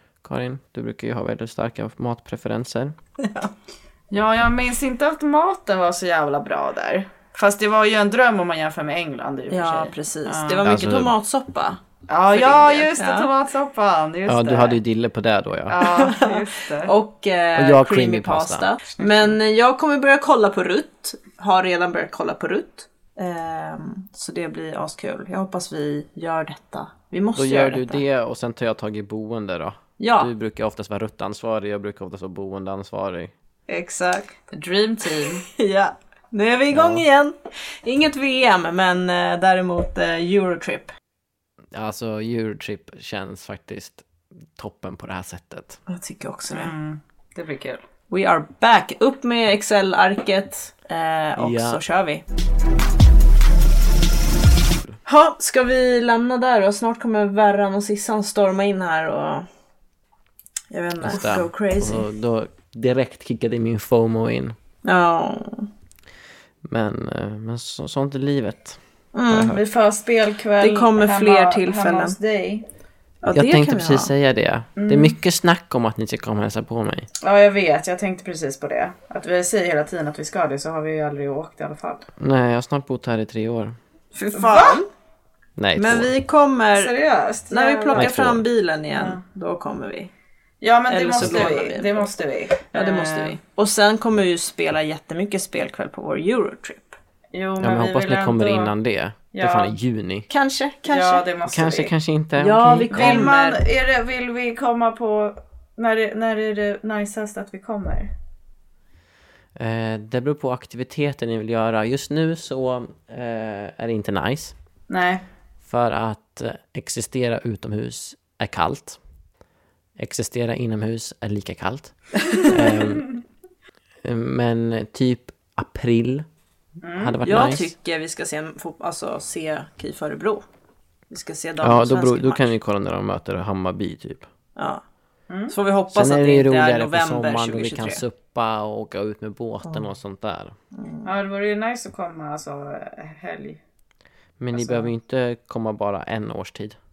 Karin, du brukar ju ha väldigt starka matpreferenser. Ja, jag minns inte att maten var så jävla bra där. Fast det var ju en dröm om man jämför med England i och för Ja, sig. precis. Ja. Det var mycket Alltså- tomatsoppa. Ja, ja din del. just det. Ja. Tomatsoppan. Just Ja, det. du hade ju dille på det då ja. Ja, just det. Och, eh, Och jag creamy, creamy pasta. pasta. Men eh, jag kommer börja kolla på Rutt. Har redan börjat kolla på Rutt. Ehm, så det blir askul. Jag hoppas vi gör detta. Vi måste Då gör göra du detta. det och sen tar jag tag i boende då. Ja, Du brukar oftast vara ruttansvarig, jag brukar oftast vara boendeansvarig. exakt. Dream team. Ja. Nu är vi igång Ja. igen. Inget VM, men eh, däremot eh, Eurotrip. Alltså, Eurotrip känns faktiskt toppen på det här sättet. Jag tycker också det. Det blir kul. We are back! Upp med Excel-arket eh, och Ja. så kör vi. Ha, ska vi lämna där och snart kommer Värran och Sissan storma in här och jag vet Just inte, det. Mm. go crazy. Och då direkt kickade min FOMO in. Ja, Mm, Men, eh, men så, sånt är livet. mm. Vi får ha spelkväll Det kommer hemma- fler tillfällen. hemma hos dig. ja, jag det tänkte kan vi precis ha. säga Mm. det. Det är mycket snack om att ni ska komma och hälsa på mig. Ja, jag vet. Jag tänkte precis på det. Att vi säger hela tiden att vi ska det så har vi ju aldrig åkt i alla fall. Nej, jag har snart bott här i tre år. Fy fan! Nej, Men två år. vi kommer, Seriöst? när vi Jävlar. plockar Nej, två. fram bilen igen, då kommer vi. Ja, men det Eller så måste lånar vi. vi. Det måste vi. Eh, Ja, det måste vi. Och sen kommer vi ju spela jättemycket spelkväll på vår Eurotrip. Jo, Ja, men jag vi hoppas vill ni kommer ändå- innan det. Det Ja. är fan i juni. Kanske, kanske. Ja, det måste Kanske, vi. kanske inte. Alltså, Ja, okej. vi Vill, man, kommer. är det, vill vi komma på... När, är- när är det najsast att vi kommer? Eh, det beror på aktiviteten ni vill göra. Just nu så eh, är det inte nice. Nej. För att eh, existera utomhus är kallt. Existera inomhus är lika kallt. Ehm, men typ april Mm. hade varit Jag nice. tycker vi ska se, en fot- alltså, se KIF Örebro. Vi ska se Ja, dagens då, beror, svenska då match. kan vi kolla när de möter Hammarby typ. Ja. Så får vi hoppas Sen är det att det ju inte är roligare på november sommaren då vi 2023. kan suppa och åka ut med båten och sånt där. Ja, det vore ju nice att komma alltså helg. Men Alltså- ni behöver ju inte komma bara en årstid.